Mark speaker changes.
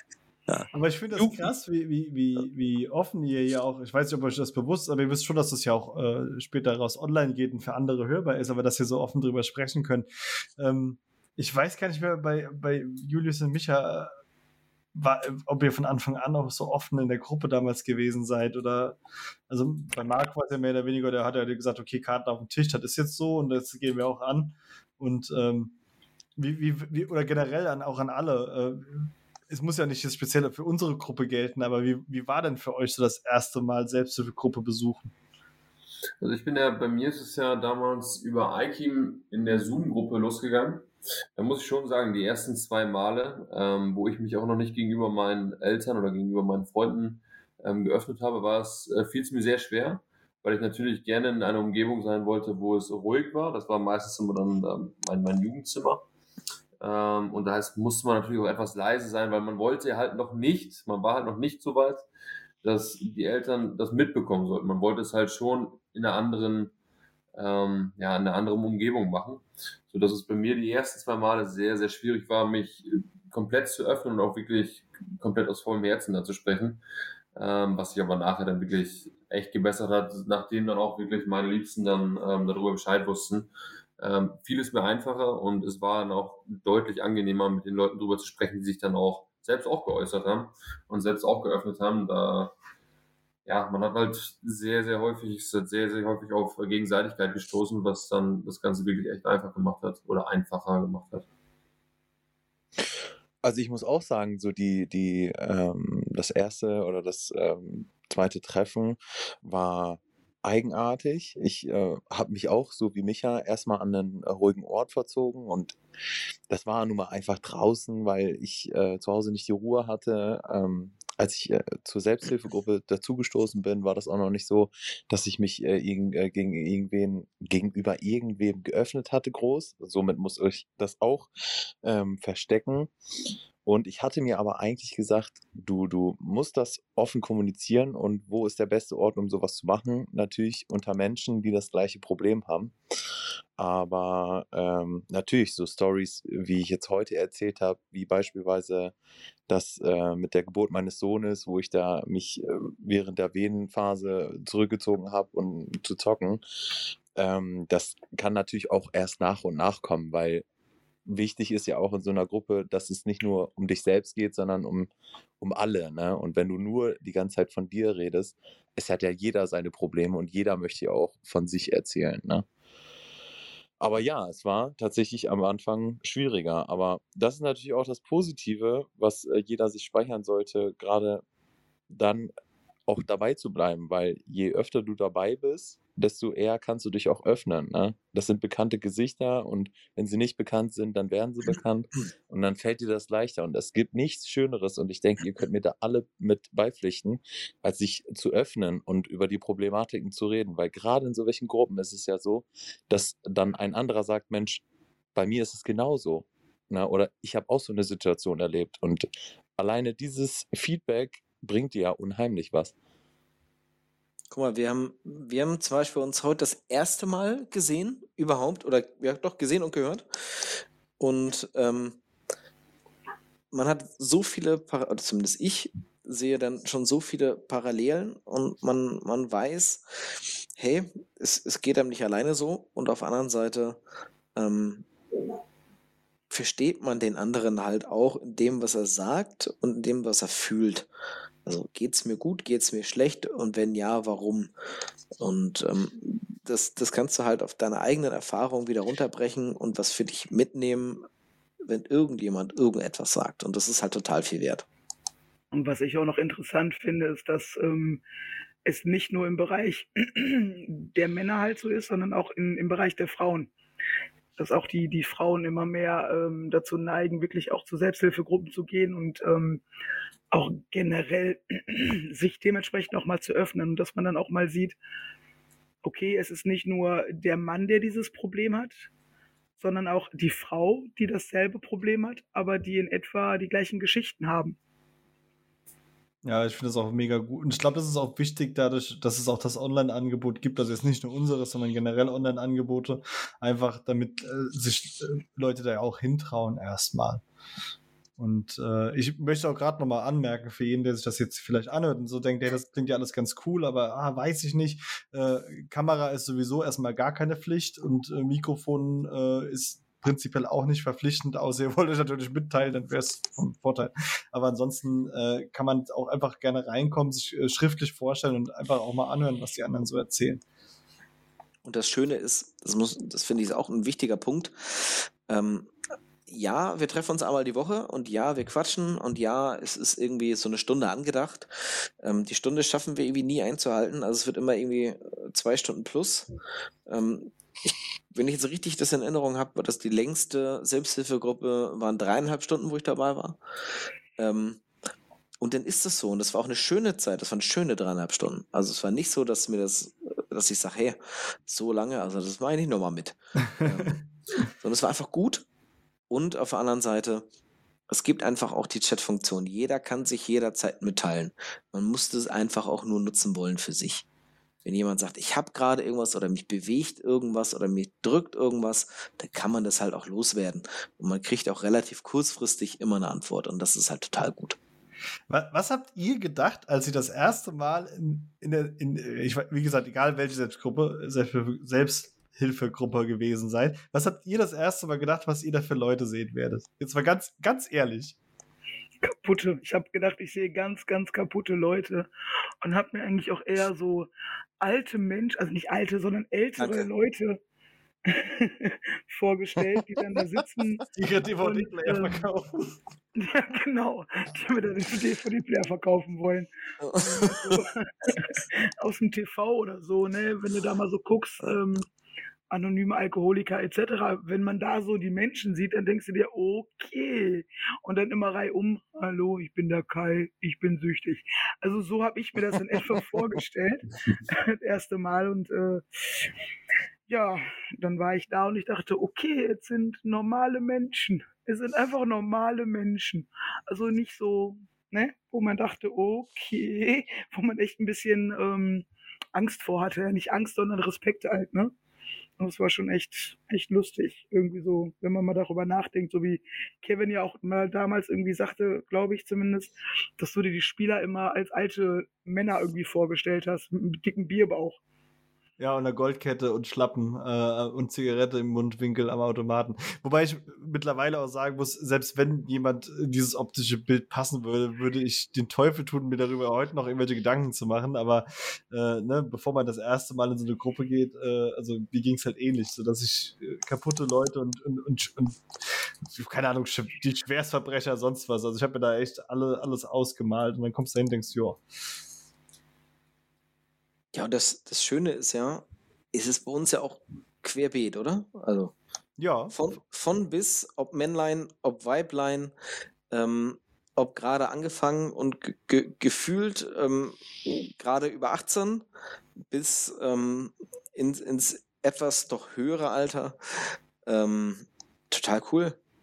Speaker 1: Ja. Aber ich finde das krass, wie, wie, wie, wie offen ihr ja auch, ich weiß nicht, ob euch das bewusst ist, aber ihr wisst schon, dass das ja auch äh, später raus online geht und für andere hörbar ist, aber dass ihr so offen drüber sprechen könnt. Ähm, ich weiß gar nicht mehr bei, bei Julius und Micha, war, ob ihr von Anfang an auch so offen in der Gruppe damals gewesen seid oder also bei Marc war es ja mehr oder weniger, der hat ja gesagt, okay, Karten auf dem Tisch, das ist jetzt so und das gehen wir auch an und ähm, wie, wie, wie, oder generell an, auch an alle. Äh, es muss ja nicht das Spezielle für unsere Gruppe gelten, aber wie, wie war denn für euch so das erste Mal Selbsthilfegruppe besuchen?
Speaker 2: Also ich bin ja, bei mir ist es ja damals über IKEAM in der Zoom-Gruppe losgegangen. Da muss ich schon sagen, die ersten zwei Male, ähm, wo ich mich auch noch nicht gegenüber meinen Eltern oder gegenüber meinen Freunden ähm, geöffnet habe, war es, äh, fiel es mir sehr schwer, weil ich natürlich gerne in einer Umgebung sein wollte, wo es ruhig war. Das war meistens immer dann ähm, mein, mein Jugendzimmer. Ähm, und da musste man natürlich auch etwas leise sein, weil man wollte halt noch nicht, man war halt noch nicht so weit, dass die Eltern das mitbekommen sollten. Man wollte es halt schon in einer anderen, ähm, ja, in einer anderen Umgebung machen, so dass es bei mir die ersten zwei Male sehr, sehr schwierig war, mich komplett zu öffnen und auch wirklich komplett aus vollem Herzen da zu sprechen. Ähm, was sich aber nachher dann wirklich echt gebessert hat, nachdem dann auch wirklich meine Liebsten dann ähm, darüber Bescheid wussten ähm, vieles mehr einfacher und es war dann auch deutlich angenehmer, mit den Leuten darüber zu sprechen, die sich dann auch selbst auch geäußert haben und selbst auch geöffnet haben. Da, ja, man hat halt sehr, sehr häufig, sehr, sehr häufig auf Gegenseitigkeit gestoßen, was dann das Ganze wirklich echt einfach gemacht hat oder einfacher gemacht hat.
Speaker 3: Also ich muss auch sagen, so die, die, ähm, das erste oder das ähm, zweite Treffen war eigenartig. Ich äh, habe mich auch, so wie Micha, erstmal an einen äh, ruhigen Ort verzogen und das war nun mal einfach draußen, weil ich äh, zu Hause nicht die Ruhe hatte. Ähm, als ich äh, zur Selbsthilfegruppe dazugestoßen bin, war das auch noch nicht so, dass ich mich äh, gegen irgendwen, gegenüber irgendwem geöffnet hatte, groß. Somit muss ich das auch ähm, verstecken. Und ich hatte mir aber eigentlich gesagt, du, du musst das offen kommunizieren und wo ist der beste Ort, um sowas zu machen? Natürlich unter Menschen, die das gleiche Problem haben. Aber ähm, natürlich so Stories, wie ich jetzt heute erzählt habe, wie beispielsweise das äh, mit der Geburt meines Sohnes, wo ich da mich äh, während der Venenphase zurückgezogen habe, um zu zocken. Ähm, das kann natürlich auch erst nach und nach kommen, weil wichtig ist ja auch in so einer Gruppe, dass es nicht nur um dich selbst geht, sondern um, um alle. Ne? Und wenn du nur die ganze Zeit von dir redest, es hat ja jeder seine Probleme und jeder möchte ja auch von sich erzählen. Ne? Aber ja, es war tatsächlich am Anfang schwieriger. Aber das ist natürlich auch das Positive, was äh, jeder sich speichern sollte, gerade dann auch dabei zu bleiben, weil je öfter du dabei bist, desto eher kannst du dich auch öffnen. Ne? Das sind bekannte Gesichter und wenn sie nicht bekannt sind, dann werden sie bekannt und dann fällt dir das leichter. Und es gibt nichts Schöneres und ich denke, ihr könnt mir da alle mit beipflichten, als sich zu öffnen und über die Problematiken zu reden. Weil gerade in so welchen Gruppen ist es ja so, dass dann ein anderer sagt, Mensch, bei mir ist es genauso. Ne? Oder ich habe auch so eine Situation erlebt. Und alleine dieses Feedback bringt dir ja unheimlich was.
Speaker 4: Guck mal, wir haben, wir haben zum Beispiel uns heute das erste Mal gesehen, überhaupt, oder ja doch gesehen und gehört. Und ähm, man hat so viele, Par zumindest ich sehe dann schon so viele Parallelen und man, man weiß, hey, es, es geht einem nicht alleine so und auf der anderen Seite ähm, versteht man den anderen halt auch in dem, was er sagt und in dem, was er fühlt. Also geht es mir gut, geht es mir schlecht und wenn ja, warum? Und ähm, das, das kannst du halt auf deine eigenen Erfahrungen wieder runterbrechen und was für dich mitnehmen, wenn irgendjemand irgendetwas sagt. Und das ist halt total viel wert.
Speaker 5: Und was ich auch noch interessant finde, ist, dass ähm, es nicht nur im Bereich der Männer halt so ist, sondern auch in, im Bereich der Frauen. Dass auch die, die Frauen immer mehr ähm, dazu neigen, wirklich auch zu Selbsthilfegruppen zu gehen und ähm, auch generell sich dementsprechend auch mal zu öffnen und dass man dann auch mal sieht, okay, es ist nicht nur der Mann, der dieses Problem hat, sondern auch die Frau, die dasselbe Problem hat, aber die in etwa die gleichen Geschichten haben.
Speaker 1: Ja, ich finde das auch mega gut. Und ich glaube, das ist auch wichtig, dadurch, dass es auch das Online-Angebot gibt, also jetzt nicht nur unseres, sondern generell Online-Angebote, einfach damit äh, sich äh, Leute da auch hintrauen erstmal. Und äh, ich möchte auch gerade nochmal anmerken, für jeden, der sich das jetzt vielleicht anhört und so denkt, hey, das klingt ja alles ganz cool, aber ah, weiß ich nicht. Äh, Kamera ist sowieso erstmal gar keine Pflicht und äh, Mikrofon äh, ist prinzipiell auch nicht verpflichtend, außer ihr wollt euch natürlich mitteilen, dann wäre es von Vorteil. Aber ansonsten äh, kann man auch einfach gerne reinkommen, sich äh, schriftlich vorstellen und einfach auch mal anhören, was die anderen so erzählen.
Speaker 4: Und das Schöne ist, das das finde ich auch ein wichtiger Punkt. Ähm, ja, wir treffen uns einmal die Woche und ja, wir quatschen und ja, es ist irgendwie so eine Stunde angedacht. Ähm, die Stunde schaffen wir irgendwie nie einzuhalten. Also es wird immer irgendwie äh, zwei Stunden plus. Ähm, ich, wenn ich jetzt richtig das in Erinnerung habe, war das die längste Selbsthilfegruppe, waren dreieinhalb Stunden, wo ich dabei war. Ähm, und dann ist es so. Und das war auch eine schöne Zeit. Das waren schöne dreieinhalb Stunden. Also es war nicht so, dass mir das, dass ich sage, hey, so lange, also das mache ich nicht nochmal mit. ähm, sondern es war einfach gut. Und auf der anderen Seite, es gibt einfach auch die Chat-Funktion. Jeder kann sich jederzeit mitteilen. Man muss das einfach auch nur nutzen wollen für sich. Wenn jemand sagt, ich habe gerade irgendwas oder mich bewegt irgendwas oder mich drückt irgendwas, dann kann man das halt auch loswerden. Und man kriegt auch relativ kurzfristig immer eine Antwort. Und das ist halt total gut.
Speaker 1: Was, habt ihr gedacht, als ihr das erste Mal in, in der, in, ich, wie gesagt, egal welche Selbstgruppe, selbst Hilfegruppe gewesen seid. Was habt ihr das erste Mal gedacht, was ihr da für Leute sehen werdet? Jetzt mal ganz, ganz ehrlich.
Speaker 5: Kaputte. Ich habe gedacht, ich sehe ganz, ganz kaputte Leute und habe mir eigentlich auch eher so alte Menschen, also nicht alte, sondern ältere Danke. Leute vorgestellt, die dann da sitzen.
Speaker 1: Die ihre DVD-Player ähm, verkaufen.
Speaker 5: Ja, genau. Die mir dann den DVD-Player verkaufen wollen. so, aus dem TV oder so, ne? Wenn du da mal so guckst, ähm, anonyme Alkoholiker etc. Wenn man da so die Menschen sieht, dann denkst du dir, okay. Und dann immer reihum, hallo, ich bin der Kai, ich bin süchtig. Also so habe ich mir das in etwa vorgestellt, das erste Mal. Und äh, ja, dann war ich da und ich dachte, okay, jetzt sind normale Menschen. Es sind einfach normale Menschen. Also nicht so, ne, wo man dachte, okay, wo man echt ein bisschen ähm, Angst vor hatte. Nicht Angst, sondern Respekt halt, ne? Und es war schon echt, echt lustig. Irgendwie so, wenn man mal darüber nachdenkt, so wie Kevin ja auch mal damals irgendwie sagte, glaube ich zumindest, dass du dir die Spieler immer als alte Männer irgendwie vorgestellt hast, mit einem dicken Bierbauch.
Speaker 1: Ja, und eine Goldkette und Schlappen äh, und Zigarette im Mundwinkel am Automaten. Wobei ich mittlerweile auch sagen muss, selbst wenn jemand dieses optische Bild passen würde, würde ich den Teufel tun, mir darüber heute noch irgendwelche Gedanken zu machen. Aber äh, ne, bevor man das erste Mal in so eine Gruppe geht, äh, also mir ging es halt ähnlich, so dass ich äh, kaputte Leute und, und, und, und, keine Ahnung, die Schwerstverbrecher, sonst was. Also ich habe mir da echt alle, alles ausgemalt und dann kommst du hin und denkst, ja,
Speaker 4: ja, und das, das Schöne ist ja, ist es bei uns ja auch querbeet, oder? Also
Speaker 1: ja.
Speaker 4: Von, von bis, ob Männlein, ob Weiblein, ähm, ob gerade angefangen und ge gefühlt ähm, gerade über 18 bis ähm, ins, ins etwas doch höhere Alter. Ähm, total cool.